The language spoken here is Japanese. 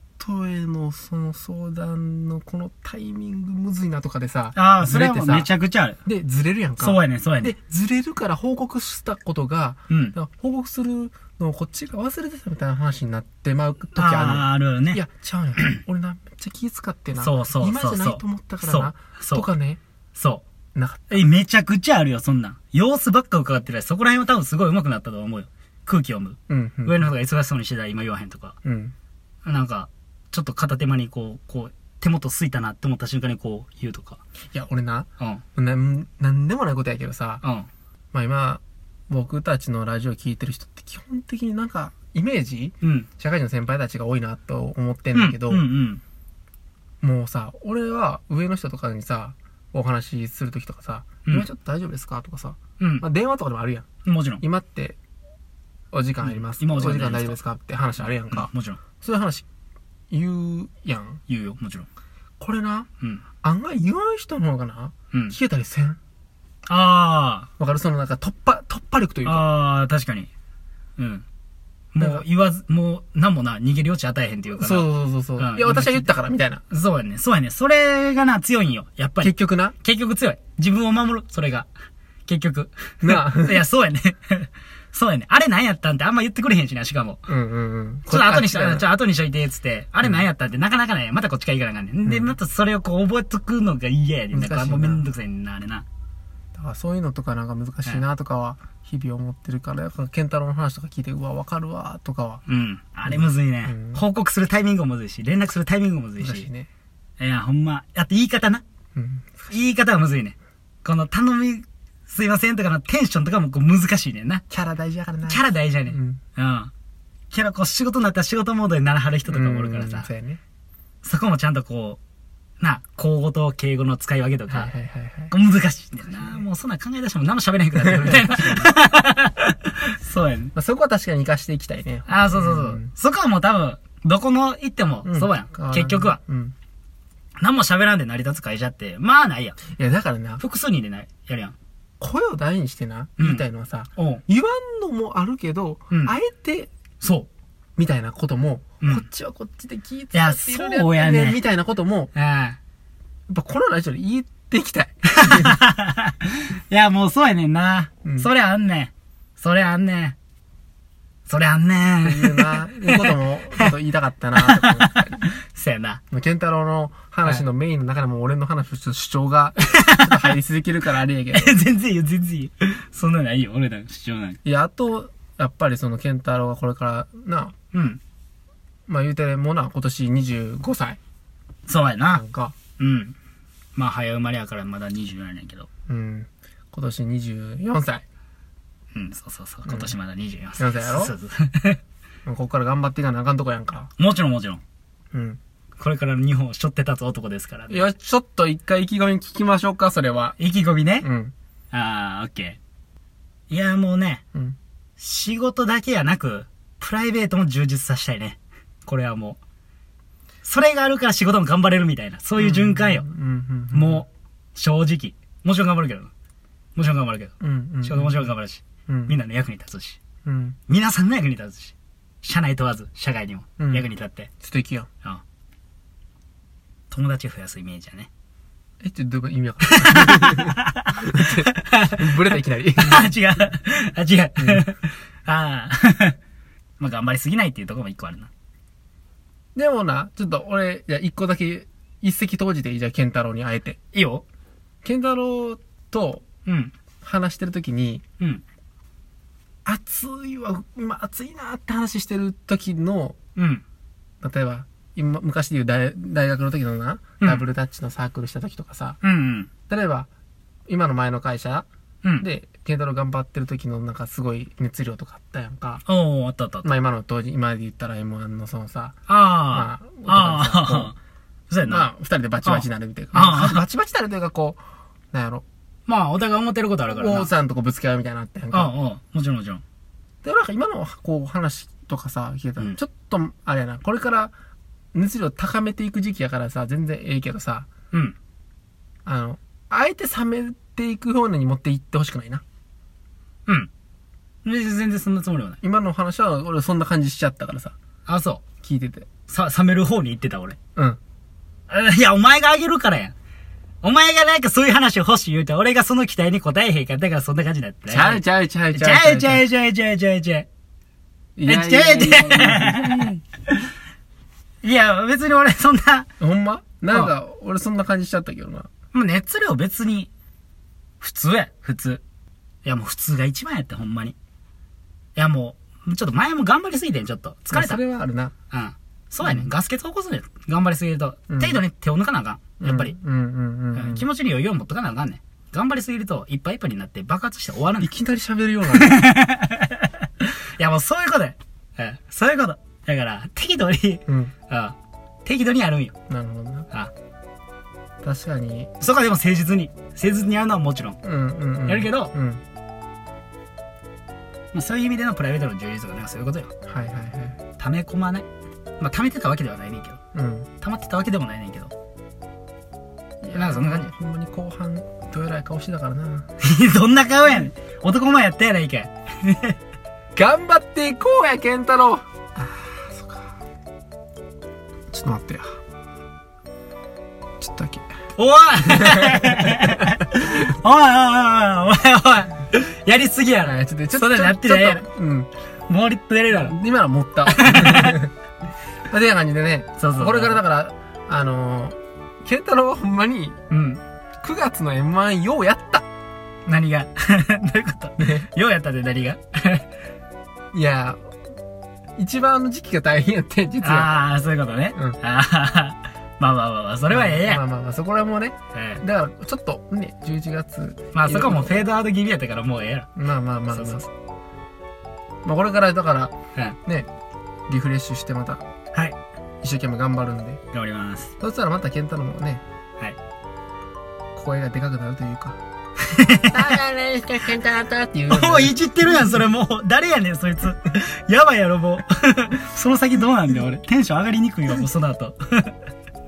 へのその相談のこのタイミングむずいなとかでさ、ああ、それはもうずれめてちさ、ゃくちゃある。で、ずれるやんか。そうやねんそうやねんで、ずれるから報告したことが、うん。だから報告するのをこっちが忘れてたみたいな話になってまう時あああ、あるよね。る。いや、ちゃ うんや。俺な、めっちゃ気使ってな。そうそうそう今じそうゃないと思ったからな。そうそうとかね、そう。なかっえ、めちゃくちゃあるよ、そんなん。様子ばっか伺ってない。そこら辺は多分すごい上手くなったと思うよ。空気読む。た。うん、うん。上の人が忙しそうにしてたら今言わへんとか。うん。なんか、ちょっと片手間にこう、こう、手元すいたなって思った瞬間にこう言うとか。いや、俺な、うん。なん、なんでもないことやけどさ、うん。まあ今、僕たちのラジオ聞いてる人って基本的になんか、イメージうん。社会人の先輩たちが多いなと思ってうんん。だけど、うんうん。もうさ、俺は上の人とかにさ、お話しするときとかさ、うん今ちょっと大丈夫ですかとかさ、うんまあ、電話とかでもあるやん。もちろん。今って、お時間あります。うん今おお時時間間大丈夫ですかって話あるやんか。もちろん。そういう話、言うやん。言うよ、もちろん。これな、うん。案外言わん人の方がな、うん。聞けたりせん。あわかるそのなんか突破、突破力というあ。か。ああ、確かに。うん。もう言わず、もう何もな、逃げる余地与えへんっていうかな。そうそうそうそう。うんいや、私は言ったから、みたいな。う。そうやね。そうやね。それがな、強いんよ。やっぱり結。局な。結局強い。自分を守る、それが。結局。なあ いや、そうやね。そうやね。あれ何やったんってあんま言ってくれへんしな、しかも。うんうんうん。ちょっと後にしと、ちょあっと後にしといて、つって。あれ何やったんってなかなかね、またこっちから行かなあかんねん。で、うんまたそれをこう覚えとくのが嫌やねん。だから難しいもなうめんどくさいねんな、あれな。だからそういうのとかなんか難しいなとかは、日々思ってるから、やっぱ、ケンタロウの話とか聞いて、うわ、わかるわ、とかは、うん。あれむずいね。うん報告するタイミングもむずいし、連絡するタイミングもむずい難し。しいね。いや、ほんま。あと言い方な。うん。言い方がむずいね。この頼み、すいませんとかのテンションとかもこう難しいねんな。キャラ大事やからな。キャラ大事やうねん。ん。うん。けどこう仕事になったら仕事モードにならはる人とかもおるからうんさ、そうやね。そこもちゃんとこう、な、口語と敬語の使い分けとか、はいはいはいはい。難しいんだよな。もうそんなん考え出しても何も喋れへんくなってくるみた いな。そうやねまあ、そこは確かに活かしていきたいね。ああ、そうそうそう。んそこはもう多分、どこの行ってもんそうやん。変わらん結局は。うん。何も喋らんで成り立つ会社って、まあないやん。いや、だからな、複数人でないやるやん。声を大にしてな、うんみたいのはさ、おう言わんのもあるけど、うんあえて、そみたいなことも、うんこっちはこっちで聞いいて、やいろいそうろややってねみたいなことも、やう。ああ。っぱこのラジオで言っていきたい。いや、もうそうやねんな。うんそれあんねん。それあんねん。それあんね。っていうんな、いうこ とも、ちょっと言いたかったな、とか。そやな。 もうケンタロウの話のメインの中でも俺の話とちょっと主張 が、ちょっと入り続けるからあれやけど。え全然いいよ、全然いいよ。そんなのないよ、俺らの主張なんか。いや、あと、やっぱりそのケンタロウがこれから、な、うん。まあ言うてもな、今年25歳そうやなな。んか、うん。まあ、早生まれやからまだ27年やけど。うん、今年24歳。うん、そうそうそう。今年まだ24歳。 24歳やろそうそうそう ここから頑張っていかなあかんとこやんか。もちろんもちろん。うん。これからの日本を背負って立つ男ですからいね。や、ちょっと一回意気込み聞きましょうか、それは。意気込みねう。ん。ああ、オッケー。いや、もうね、うん。仕事だけやなく、プライベートも充実させたいね。これはもう。それがあるから仕事も頑張れるみたいな、そういう循環ようん。。うん。うんもう、正直。もちろん頑張るけど。もちろん頑張るけど。うん。うん。うん。仕事もちろん頑張るし、うん。みんなの役に立つし、うん。皆さんの役に立つし、社内問わず、社外にもうん役に立って、素敵やん。うん。友達増やすイメージだね。 え、ってどういう意味わかんない。ブレたいきなり。あ、違う。あ、違う。 ああ。まあ、頑張りすぎないっていうところも一個あるな。でもな、ちょっと俺、じゃあ一個だけ、一石投じていいじゃあ、ケンタロウに会えて。いいよ。ケンタロウとうん。話してる時に、うん。暑いわ、今暑いなって話してる時の、うん。例えば、今、昔で言う大大学の時のな、うんダブルタッチのサークルした時とかさ、うん。うん。例えば、今の前の会社うん。、で、ケンタロウ頑張ってる時のなんかすごい熱量とかあったやんか。おー、あったあったあった。まあ今の当時、今で言ったら M1 のそのさ、ああ。まあああ。 そうやな。まあ二人でバチバチになるみたいな。ああまあバチバチになるというかこう、なんやろ、まあ、お互い思ってることあるからな。王さんとこぶつけ合うみたいなのあったやんああ、か。ああもちろんもちろん。で、なんか今のこう話とかさ、聞けたら、うんちょっと、あれやな、これから熱量高めていく時期やからさ、全然ええけどさ、うん。あの、あえて冷めていく方に持っていってほしくないな。うん。別に全然そんなつもりはない。今の話は俺そんな感じしちゃったからさ、あ、そ聞いてて。う。さ、冷める方に行ってた俺。 うん。あいや、お前があげるからやん。お前がなんかそういう話を欲しい言うて、俺がその期待に応えへんかったからそんな感じになって。ちゃうちゃうちゃうちゃうちゃう。うちゃうちゃうちゃうちゃう。いやいやいやいやいいや、別に俺そんな、やほんまなんか、俺そんな感じしちゃったけどな。もう熱量別に、普通や、普通。いや、もう普通が一番やって、ほんまに。いや、もう、ちょっと前も頑張りすぎてん、ちょっと。疲れた。それはあるな。うん。そうやね、ん、ガス欠起こすねん。頑張りすぎると。うん程度に手を抜かなあかん。やっぱり。。うんうんうんううんん。気持ちに余裕を持っとかなあかんねん。頑張りすぎると、いっぱいいっぱいになって爆発して終わるねんいきなり喋るような。いや、もうそういうことや。うん。そういうこと。だから、適度に、うん。うん。適度にやるんよ。なるほどな。あ確かに。そこはでも誠実に。誠実にやるのはもちろん。うんうんうん。やるけどうん。まあ、そういう意味でのプライベートの充実とかなんかそういうことよ。はいはいはい。溜め込まない。まあ、溜めてたわけではないねんけど。うん。溜まってたわけでもないねんけど。いなんかそんな感じ ほんまに後半、どえらい顔してたからな。どんな顔やねん。男前やったやないかい。頑張っていこうや、健太郎あー、そっか。ちょっと待ってや。ちょっとだけ。 おいおいおいおいおいおいおいやりすぎやろ。はい、ちょっと、ちょそっと、れちょなっってと、ないやろうん。もうリップやれるやろ。今のは持 った。まあてな感じでね、そうそうそうこれからだから、あのー、健太郎はほんまに、うん。 9月の M1 ようやった。何が どういうことようやったで何がいやー、一番あの時期が大変やって、実は。ああ、そういうことね。うんああ、 まあまあまあまあ、それはええやまん。あまあまあ、そこらもうね、えだから、ちょっとね、11月、えまあそこはもうフェードアウト気味やったからもうええやろ。まあまあまあそまうそうそあ。まあ、これから、だから、うんね、リフレッシュしてまた、はい。一生懸命頑張るんで。頑張ります。そしたらまた健太郎もね、はい。声がでかくなるというか。だから、健太郎とっていうように。おお、いじってるやん、それもう。誰やねん、そ いつ。やばいやろ、もう。 その先どうなんだよ、俺。テンション上がりにくいわ、もうその後。っ